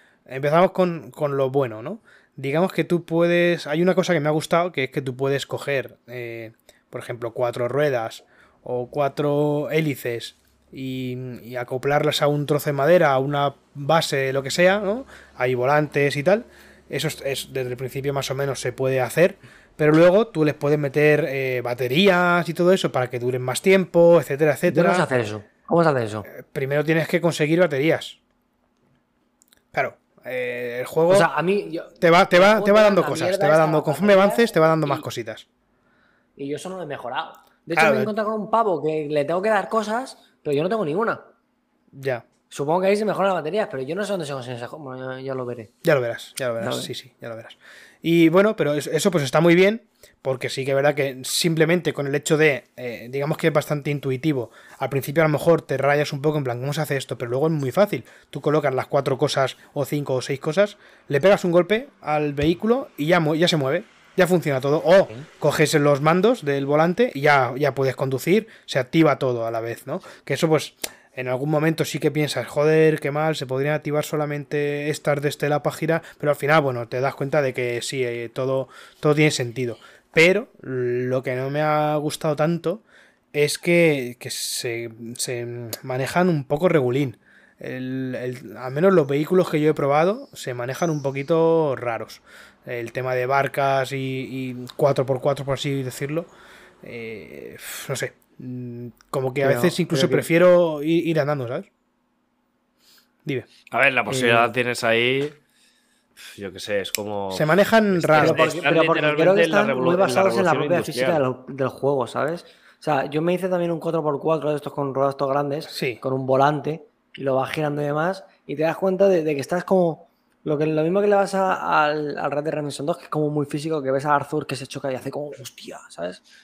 Empezamos con, con lo bueno, ¿no? Digamos que tú puedes, hay una cosa que me ha gustado, que es que tú puedes coger, eh, por ejemplo, cuatro ruedas, o cuatro hélices y, y acoplarlas a un trozo de madera, a una base, lo que sea, ¿no? Hay volantes y tal. Eso es, es- desde el principio más o menos se puede hacer. Pero luego tú les puedes meter eh, baterías y todo eso para que duren más tiempo, etcétera, ¿Cómo etcétera. se hace eso? ¿Cómo se hace eso? Primero tienes que conseguir baterías. Claro, eh, el juego O sea, a mí. yo- te va, te va, te va da dando cosas, te va dando, conforme avances, te va dando y- más cositas. Y yo eso no lo he mejorado. De hecho, Claro, me he eh. encontrado con un pavo que le tengo que dar cosas, pero yo no tengo ninguna. Ya. Supongo que ahí se mejoran las baterías, pero yo no sé dónde se cosas. Bueno, ya, ya lo veré. Ya lo verás, ya lo verás, sí, sí, ya lo verás. Y bueno, pero es- eso pues está muy bien, porque sí que es verdad que simplemente con el hecho de, eh, digamos que es bastante intuitivo, al principio a lo mejor te rayas un poco en plan, ¿cómo se hace esto? Pero luego es muy fácil. Tú colocas las cuatro cosas, o cinco o seis cosas, le pegas un golpe al vehículo y ya, ya se mueve. Ya funciona todo. O coges los mandos del volante y ya, ya puedes conducir, se activa todo a la vez, ¿no? Que eso pues en algún momento sí que piensas, joder, qué mal, se podrían activar solamente estas de Estela para girar, pero al final, bueno, te das cuenta de que sí, eh, todo, todo tiene sentido. Pero lo que no me ha gustado tanto es que, que se, se manejan un poco regulín. El- el- al menos los vehículos que yo he probado se manejan un poquito raros. El tema de barcas y, y 4x4, por así decirlo. eh, no sé. Mm, Como que a Pero- veces incluso que- prefiero ir, ir andando, ¿sabes? Dime. A ver, la posibilidad Eh, tienes ahí. Yo qué sé, es como. Se manejan es- raro. Pero porque, están pero porque creo que están muy en la basados en la propia física del, del juego, ¿sabes? O sea, yo me hice también un 4x4 de estos con ruedas estos grandes, Sí. con un volante, y lo vas girando y demás, y te das cuenta de, de que estás como. Lo, que, lo mismo que le vas a- al, al Red Dead Redemption 2, que es como muy físico, que ves a Arthur que se choca y hace como hostia, ¿sabes?